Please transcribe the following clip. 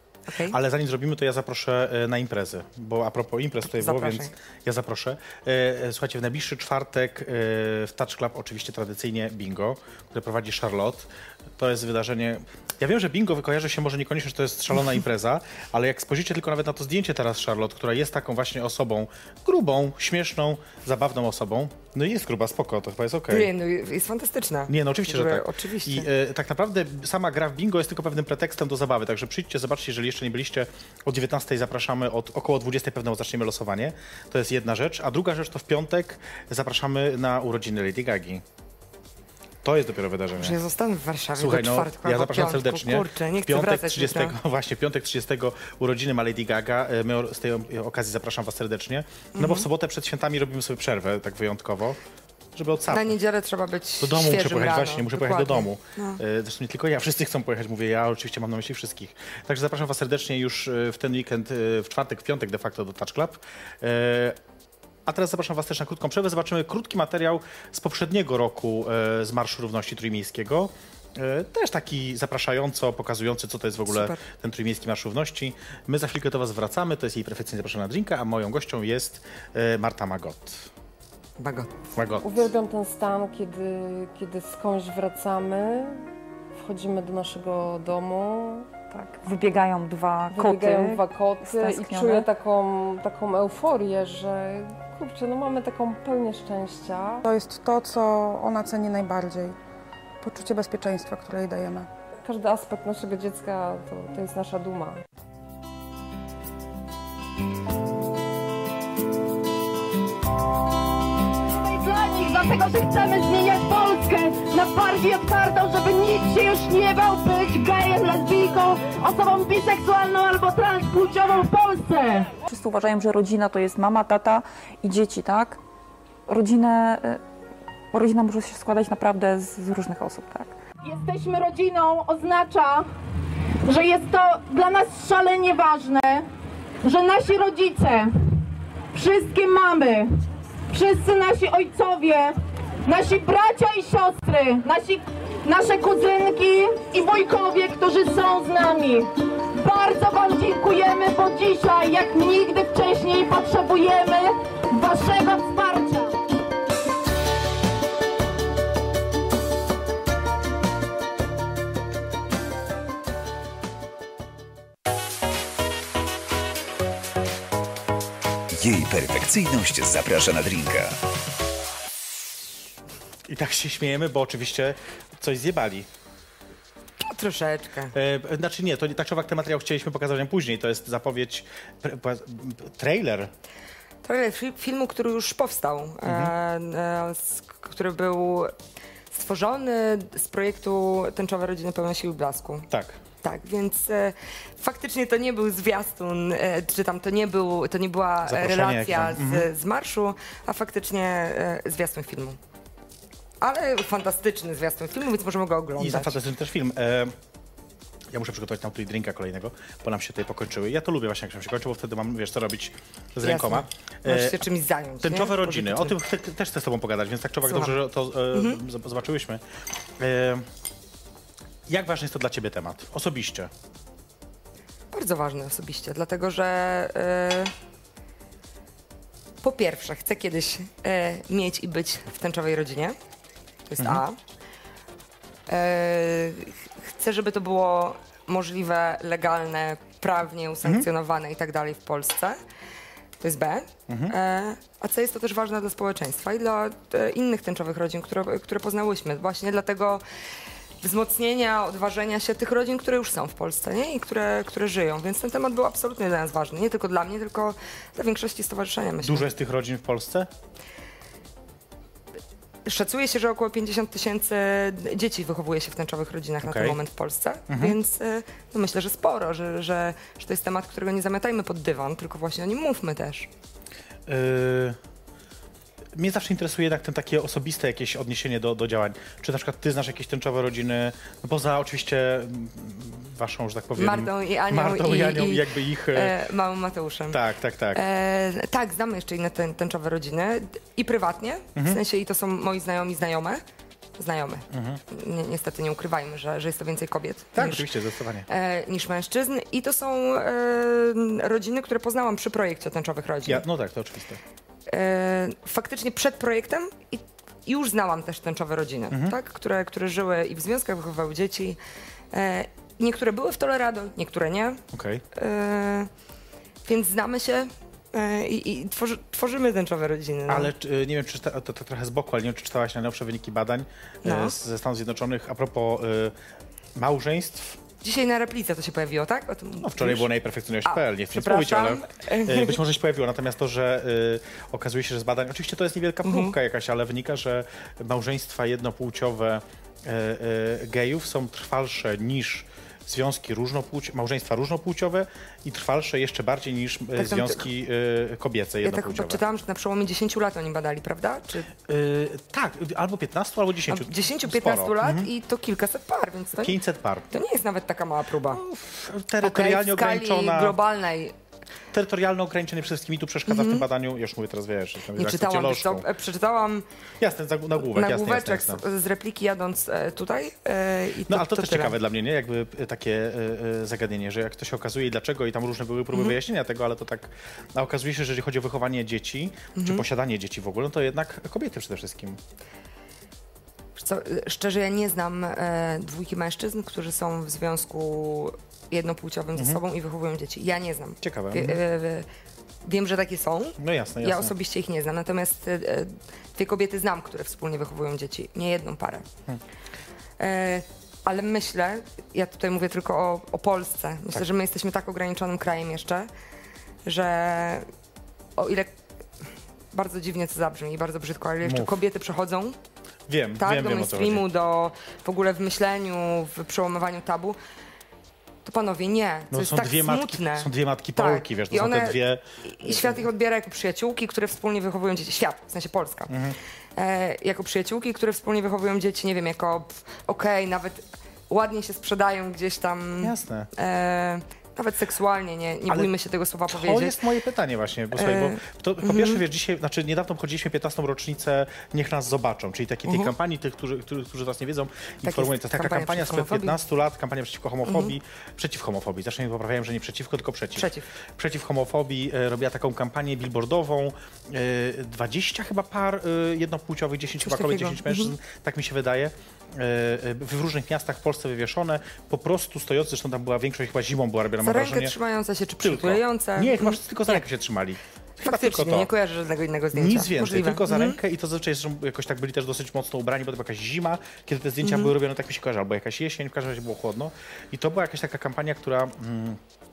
Okay? Ale zanim zrobimy, to ja zaproszę e, na imprezy, bo a propos imprez tutaj było, Zapraszaj. więc ja zaproszę. E, e, Słuchajcie, w najbliższy czwartek w Touch Club oczywiście tradycyjnie bingo, które prowadzi Charlotte. To jest wydarzenie... Ja wiem, że bingo kojarzy się może niekoniecznie, że to jest szalona impreza, ale jak spojrzycie tylko nawet na to zdjęcie teraz Charlotte, która jest taką właśnie osobą grubą, śmieszną, zabawną osobą. No i jest gruba, spoko, to chyba jest okej. Nie, no, jest fantastyczna. Nie, no oczywiście, że Że- tak. oczywiście. I e, tak naprawdę sama gra w bingo jest tylko pewnym pretekstem do zabawy, także przyjdźcie, zobaczcie, jeżeli jeszcze nie byliście, o 19 zapraszamy, od około 20 pewno zaczniemy losowanie. To jest jedna rzecz. A druga rzecz to w piątek zapraszamy na urodziny Lady Gagi. To jest dopiero wydarzenie. Że ja zostanę w Warszawie Słuchaj, do no, czwartku ja albo zapraszam piątku. serdecznie. Kurczę, nie w chcę piątek wracać 30, jutro. właśnie, piątek 30 urodziny ma Lady Gaga. E, My z tej okazji zapraszam was serdecznie. No Mhm. bo w sobotę przed świętami robimy sobie przerwę, tak wyjątkowo, żeby Na niedzielę trzeba być Do domu muszę pojechać, rano. właśnie, muszę pojechać do Dokładnie. domu. E, Zresztą nie tylko ja, wszyscy chcą pojechać, mówię ja, oczywiście mam na myśli wszystkich. Także zapraszam was serdecznie już e, w ten weekend, w czwartek, w piątek de facto do Touch Club. A teraz zapraszam was też na krótką przerwę. Zobaczymy krótki materiał z poprzedniego roku e, z Marszu Równości Trójmiejskiego. E, Też taki zapraszająco, pokazujący, co to jest w ogóle Super. ten Trójmiejski Marsz Równości. My za chwilkę do was wracamy, to jest jej perfekcyjnie zapraszana drinka, a moją gością jest e, Marta Magot. Bagot. Magot. Uwielbiam ten stan, kiedy, kiedy skądś wracamy, wchodzimy do naszego domu, Tak, wybiegają dwa koty. wybiegają dwa koty i czuję taką, taką euforię, że kurczę, no mamy taką pełnię szczęścia. To jest to, co ona ceni najbardziej. Poczucie bezpieczeństwa, które jej dajemy. Każdy aspekt naszego dziecka to, to jest nasza duma. dla nich, dlatego że chcemy zmieniać Polskę na bardziej otwartą, żeby nikt się już nie bał być gejem, lesbijką, osobą biseksualną albo transpłciową w Polsce. Wszyscy uważają, że rodzina to jest mama, tata i dzieci, tak? Rodzinę, y, rodzina może się składać naprawdę z, z różnych osób, tak? Jesteśmy rodziną oznacza, że jest to dla nas szalenie ważne, że nasi rodzice, wszystkie mamy, wszyscy nasi ojcowie, nasi bracia i siostry, nasi, nasze kuzynki i wujkowie, którzy są z nami. Bardzo Wam dziękujemy, bo dzisiaj, jak nigdy wcześniej, potrzebujemy Waszego wsparcia. Perfekcyjność zaprasza na drinka. I tak się śmiejemy, bo oczywiście coś zjebali. Troszeczkę. E, znaczy nie, to nie- tak czy owak ten materiał chcieliśmy pokazać wam później. To jest zapowiedź, pre, pa- trailer. Trailer fi- filmu, który już powstał, Mhm. e, e, z, który był stworzony z projektu Tęczowe Rodziny Pełne Siły i Blasku. Tak. Tak, więc e, faktycznie to nie był zwiastun, e, czy tam to nie, był, to nie była Zaproszenie relacja jakieś. Mhm. z, z marszu, a faktycznie e, zwiastun filmu. Ale fantastyczny zwiastun filmu, więc możemy go oglądać. I za fantastyczny też film. E, ja muszę przygotować tam tutaj drinka kolejnego, bo nam się tutaj pokończyły. Ja to lubię właśnie, jak się kończy, bo wtedy mam, wiesz, co robić z Jasne. rękoma. Możesz E, się czymś zająć. Tęczowe nie? rodziny, o tym chcę, też chcę z tobą pogadać, więc tak Słucham. dobrze, że to e, Mhm. zobaczyłyśmy. E, jak ważny jest to dla ciebie temat? Osobiście. Bardzo ważny osobiście, dlatego że e, po pierwsze chcę kiedyś e, mieć i być w tęczowej rodzinie. To jest A. E, ch- chcę, żeby to było możliwe, legalne, prawnie usankcjonowane i tak dalej w Polsce. To jest B. E, a C jest to też ważne dla społeczeństwa i dla e, innych tęczowych rodzin, które, które poznałyśmy. Właśnie dlatego wzmocnienia, odważenia się tych rodzin, które już są w Polsce nie? i które, które żyją. Więc ten temat był absolutnie dla nas ważny. Nie tylko dla mnie, tylko dla większości stowarzyszenia, myślę. Dużo jest tych rodzin w Polsce? Szacuje się, że około 50 tysięcy dzieci wychowuje się w tęczowych rodzinach na Okej. ten moment w Polsce, więc y, no myślę, że sporo, że, że, że to jest temat, którego nie zamietajmy pod dywan, tylko właśnie o nim mówmy też. Yy, mnie zawsze interesuje jednak ten takie osobiste jakieś odniesienie do, do działań. Czy na przykład ty znasz jakieś tęczowe rodziny, no poza oczywiście mm, waszą, że tak powiem... Martą i Anią Martą i, i Anią i, jakby ich... E, e, małym Mateuszem. tak, tak, tak. E, tak, znamy jeszcze inne tę- tęczowe rodziny i prywatnie, w sensie i to są moi znajomi, znajome. Znajome. Ni niestety nie ukrywajmy, że, że jest to więcej kobiet tak, niż, oczywiście, zdecydowanie. e, niż mężczyzn. I to są e, rodziny, które poznałam przy projekcie tęczowych rodzin. Ja, no tak, to oczywiste. E, faktycznie przed projektem i już znałam też tęczowe rodziny, tak? które, które żyły i w związkach, wychowywały dzieci. E, niektóre były w Tolerado, niektóre nie. Okej. E, więc znamy się i, i tworzy, tworzymy tęczowe rodziny. No. Ale nie wiem, czy to, to trochę z boku, ale nie wiem, czy czytałaś najnowsze wyniki badań No. ze Stanów Zjednoczonych a propos e, małżeństw. Dzisiaj na replice to się pojawiło, tak? O tym No wczoraj było najperfekcjonalność.pl, nie chcę nic mówić, przepraszam. ale e, być może się pojawiło. Natomiast to, że e, okazuje się, że z badań, oczywiście to jest niewielka Mhm. próbka jakaś, ale wynika, że małżeństwa jednopłciowe e, e, gejów są trwalsze niż związki różnopłciowe, małżeństwa różnopłciowe i trwalsze jeszcze bardziej niż e, Tak, związki e, kobiece Ja tak czytałam, że na przełomie 10 lat oni badali, prawda? Czy Y, tak, albo 15, albo 10. 10-15 Sporo. lat Mhm. i to kilkaset par, więc to, 500 par. to nie jest nawet taka mała próba. Terytorialnie Okej, w skali ograniczona. globalnej Terytorialne ograniczenie przede wszystkim mi tu przeszkadza w tym badaniu. Już mówię teraz, wiesz, Mhm. nie czytałam, e, przeczytałam Jasne, nagłówek, jasne, nagłóweczek jasne, jasne. z, repliki jadąc e, tutaj e, i to, No ale to, też tyle. ciekawe dla mnie, nie? Jakby e, takie e, e, zagadnienie, że jak to się okazuje i dlaczego i tam różne były Mhm. próby wyjaśnienia tego, ale to tak a okazuje się, że jeżeli chodzi o wychowanie dzieci, czy Mhm. posiadanie dzieci w ogóle, no to jednak kobiety przede wszystkim. Co, szczerze, ja nie znam e, dwójki mężczyzn, którzy są w związku jednopłciowym ze sobą i wychowują dzieci. Ja nie znam. Ciekawe. Wie, Mhm. e, e, wiem, że takie są. No jasne, jasne. Ja osobiście ich nie znam, natomiast e, e, dwie kobiety znam, które wspólnie wychowują dzieci. Nie jedną parę. Hmm. E, ale myślę, ja tutaj mówię tylko o, o Polsce, myślę, Tak. że my jesteśmy tak ograniczonym krajem jeszcze, że o ile bardzo dziwnie to zabrzmi i bardzo brzydko, ale jeszcze Mów. kobiety przechodzą Wiem, tak, wiem, do mainstreamu, do w ogóle w myśleniu, w przełamowaniu tabu, to panowie nie. To No, jest są, tak dwie matki, smutne. są dwie matki Tak. Polki, wiesz, to I są one- te dwie... I świat ich odbiera jako przyjaciółki, które wspólnie wychowują dzieci. Świat, w sensie Polska. Mhm. E, jako przyjaciółki, które wspólnie wychowują dzieci, nie wiem, jako pff, okej, nawet ładnie się sprzedają gdzieś tam. Jasne. E, nawet seksualnie, nie, nie Ale bójmy się tego słowa To powiedzieć. jest moje pytanie właśnie, bo, słuchaj, bo to, po pierwsze, wiesz, dzisiaj, znaczy niedawno obchodziliśmy 15. rocznicę Niech nas zobaczą, czyli takiej tej kampanii, tych, którzy, którzy, którzy was nie wiedzą, informuję, to jest taka kampania sprzed homofobii. 15 lat, kampania przeciwko homofobii, przeciw homofobii, zresztą nie poprawiałem, że nie przeciwko, tylko przeciw. Przeciw. Przeciw homofobii e, robiła taką kampanię billboardową, e, 20 chyba par e, jednopłciowych, 10 chyba kobiet, takiego. 10 mężczyzn, tak mi się wydaje. E, e, w różnych miastach w Polsce wywieszone, po prostu stojące, zresztą tam była większość chyba zimą była robiona, mam rękę wrażenie. trzymające się, czy Tylko. przytulające. Nie, chyba Mhm. tylko za rękę się trzymali. Chyba Faktycznie, tylko to. nie kojarzę żadnego innego zdjęcia. Nic więcej, Możliwe. tylko za Mhm. rękę i to zazwyczaj zresztą jakoś tak byli też dosyć mocno ubrani, bo to była jakaś zima, kiedy te zdjęcia Mhm. były robione, tak mi się kojarzy, albo jakaś jesień, w każdym razie było chłodno. I to była jakaś taka kampania, która... Mm,